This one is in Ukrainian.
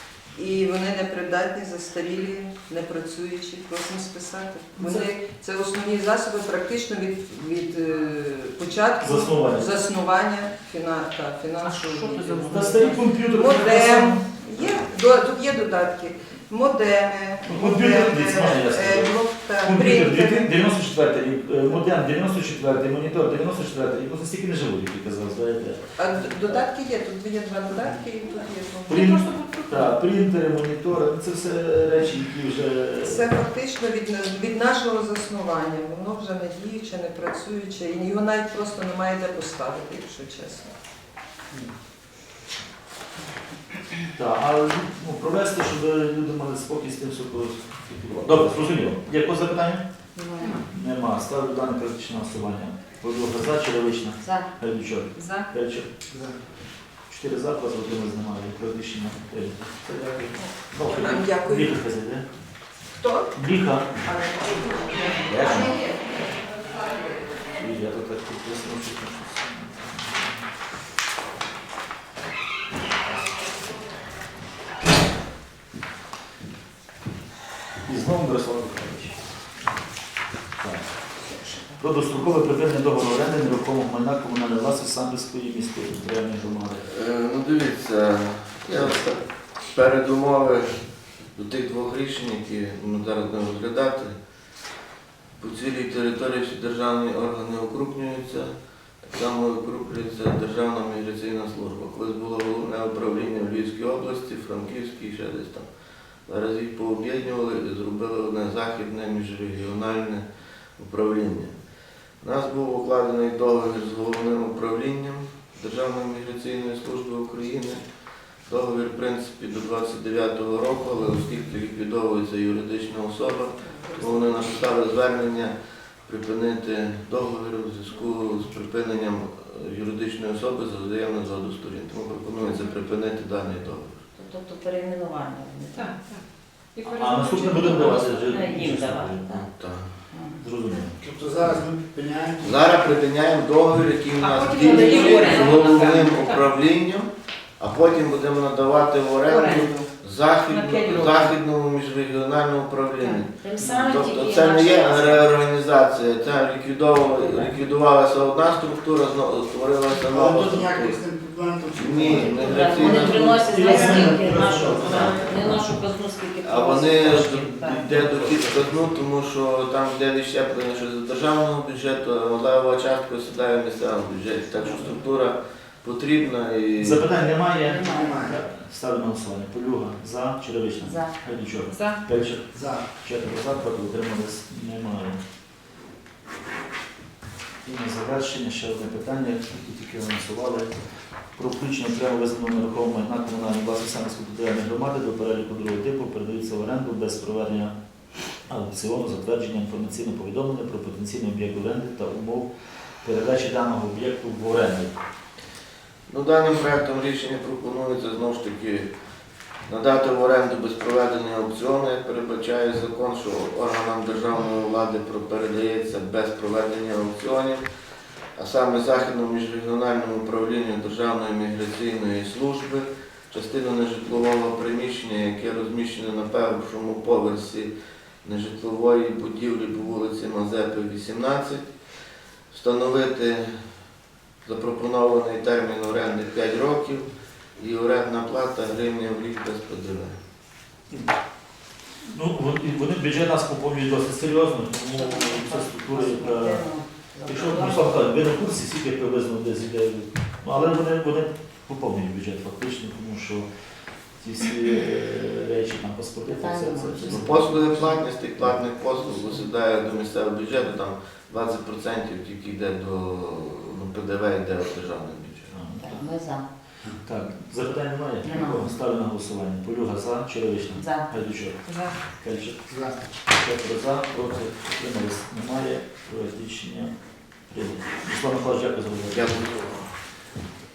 І вони непридатні, застарілі, не працюючі, просимо списати. Вони, це основні засоби практично від, від е, початку Заснування. заснування фіна, та, фінансового. що це за відділу. На старий комп'ютер. Модем. Є, до- тут є додатки. Модеми, Ну, комп'ютер, модеми, я е, блок- Комп'ютер принтери. 94 рік, е, модем 94 монітор 94 рік, просто стільки не живуть, як я казав, знаєте. А д- додатки є, тут є два додатки і тут є. ну, Принт, так, принтери, монітори, ну, це все речі, які вже... Це фактично від, від нашого заснування. Воно вже не діюче, не працююче, і його навіть просто немає де поставити, якщо чесно. Так, але ну, провести, щоб люди мали спокій з тим, що підготували. Добре, зрозуміло. Є якось запитання? Нема. Ставлю дане критичне голосування. Подруга за, Черевична, За. Гайдучок. За. Гайдучок. Чотири за, вас отримали немає. Критичне. Дякую. Добре. Дякую. Хазяйде. Хто? Ліха. Я тут так підписано, щось. Мирослав Михайлович. Про дострокове припинення договору оренди нерухомого майна комунальної власності Самбірської міської територіальної громади. Е, Ну дивіться, я передумови до тих двох рішень, які ми зараз будемо розглядати. По цілій території всі державні органи укрупнюються, так само укрупнюється Державна міграційна служба. Колись було головне управління в Львівській області, Франківській, ще десь там. Зараз їх пооб'єднували і зробили одне західне міжрегіональне управління. У нас був укладений договір з головним управлінням Державної міграційної служби України. Договір, в принципі, до 29-го року, але оскільки ліквідовується юридична особа, то вони написали звернення припинити договір у зв'язку з припиненням юридичної особи за взаємну згоду сторін. Тому пропонується припинити даний договір. Тобто перейменування. Так, так. І А наступне будемо давати вже Їм давати, так. Так. Зрозуміло. Тобто зараз ми підпиняємо. Зараз припиняємо договір, який у А нас потім діє надаємо в з оренду. головним Так. управлінням, а потім будемо надавати в оренду Оренду. На п'ять західну, років. західному міжрегіональному управлінню. Тим самим Тобто тільки це не є інакше. реорганізація, це ліквідовувала- ліквідувалася одна структура, знову створилася Але нова тут ніяких з структура. Ні, Вони приносять не вони- скільки нашу, не нашу казну, скільки А вони. Так. йде до казну, тому що там йде відщеплення що з державного бюджету, а левова частка сідає в місцевому бюджеті. Так що структура потрібна і Запитань немає. Немає. Ставлю на голосування. Полюга за, Черевична. За. Гайдучок. За. Пельчик. За. Четверо за, проти утримались немає. І на завершення ще одне питання, яке тільки анонсували. Про включення окремо визнаного нерухомого майна комунальної власності Самської територіальної громади до переліку другого типу передаються в оренду без проведення аукціону, затвердження інформаційного повідомлення про потенційний об'єкт оренди та умов передачі даного об'єкту в оренду. Ну, даним проектом рішення пропонується знову ж таки надати в оренду без проведення аукціону, як передбачає закон, що органам державної влади передається без проведення аукціонів, а саме Західному міжрегіональному управлінню Державної міграційної служби, частину нежитлового приміщення, яке розміщене на першому поверсі нежитлової будівлі по вулиці Мазепи, 18, встановити Запропонований термін оренди 5 років і орендна плата гривня в рік без ПДВ. Ну, вони- вони бюджет нас поповнюють досить серйозно, тому це структура, яка Якщо ну, ви на курсі, скільки приблизно десь йде. Ну, але вони, вони поповнюють бюджет фактично, тому що ті всі е, речі, там паспорти, це все це, це, Ну. Послуги платні, з тих платних послуг висідає до місцевого бюджету, там 20% тільки йде до ну, ПДВ йде в державний бюджет. А, Так, Ми за. Так, запитань немає? Нема. Нікого. Ставлю на голосування. Полюга за, Черевична. За. Гайдучок. За. Кельчик. За. Четверо за, проти, утримались. Немає. Проект рішення прийнято. Руслан Михайлович, дякую за роботу. Дякую.